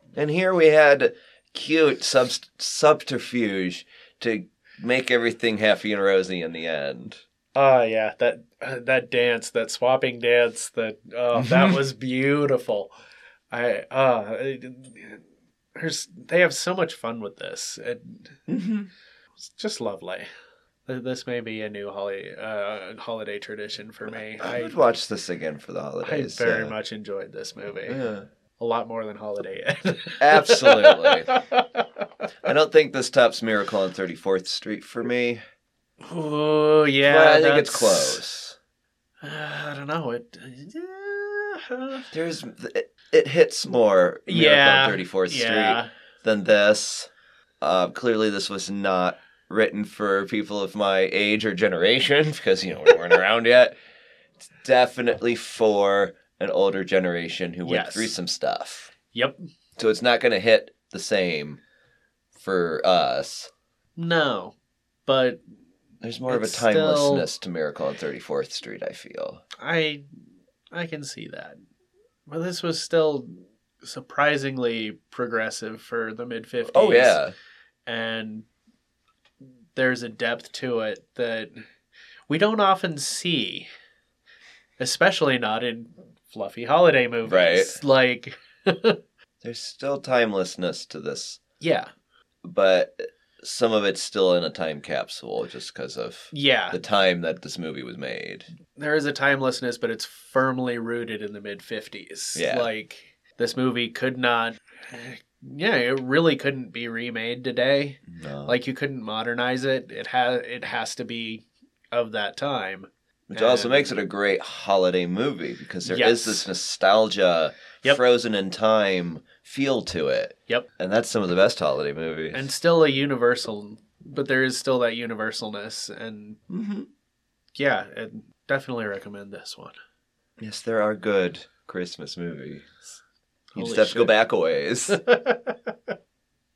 And here we had cute subst- subterfuge to make everything happy and rosy in the end. Oh yeah, that uh, that dance, that swapping dance, that oh, that was beautiful. I uh, it- there's they have so much fun with this. It, Mm-hmm. it's just lovely. Th- This may be a new holi- uh, holiday tradition for me. I I, would watch this again for the I holidays. very yeah. much enjoyed this movie. Yeah. A lot more than Holiday Inn. Absolutely. I don't think this tops Miracle on 34th Street for me. Oh yeah, but I think it's that's- close. Uh, I don't know. It. uh, Yeah. There's it, it hits more Miracle Yeah. on 34th Street yeah. than this. Uh, clearly, this was not written for people of my age or generation because you know we weren't around yet. It's definitely for an older generation who went Yes. through some stuff. Yep. So it's not going to hit the same for us. No, but There's more It's of a still- timelessness to Miracle on 34th Street. I feel. I, I can see that. But this was still surprisingly progressive for the mid fifties. Oh yeah, and there's a depth to it that we don't often see, especially not in fluffy holiday movies. Right. Like, there's still timelessness to this, yeah, but some of it's still in a time capsule just because of yeah. the time that this movie was made. there is a timelessness, but it's firmly rooted in the mid 50s. Yeah. Like, this movie could not, yeah, it really couldn't be remade today. No. Like, you couldn't modernize it. It, ha- it has to be of that time. Which also And- makes it a great holiday movie because there is uh, Yes. this nostalgia, Yep. frozen in time feel to it. Yep. And that's some of the best holiday movies. And still a universal, but there is still that universalness. And Mhm. yeah, I'd definitely recommend this one. yes, there are good Christmas movie. You Holy just have to go shit. back a ways. Well,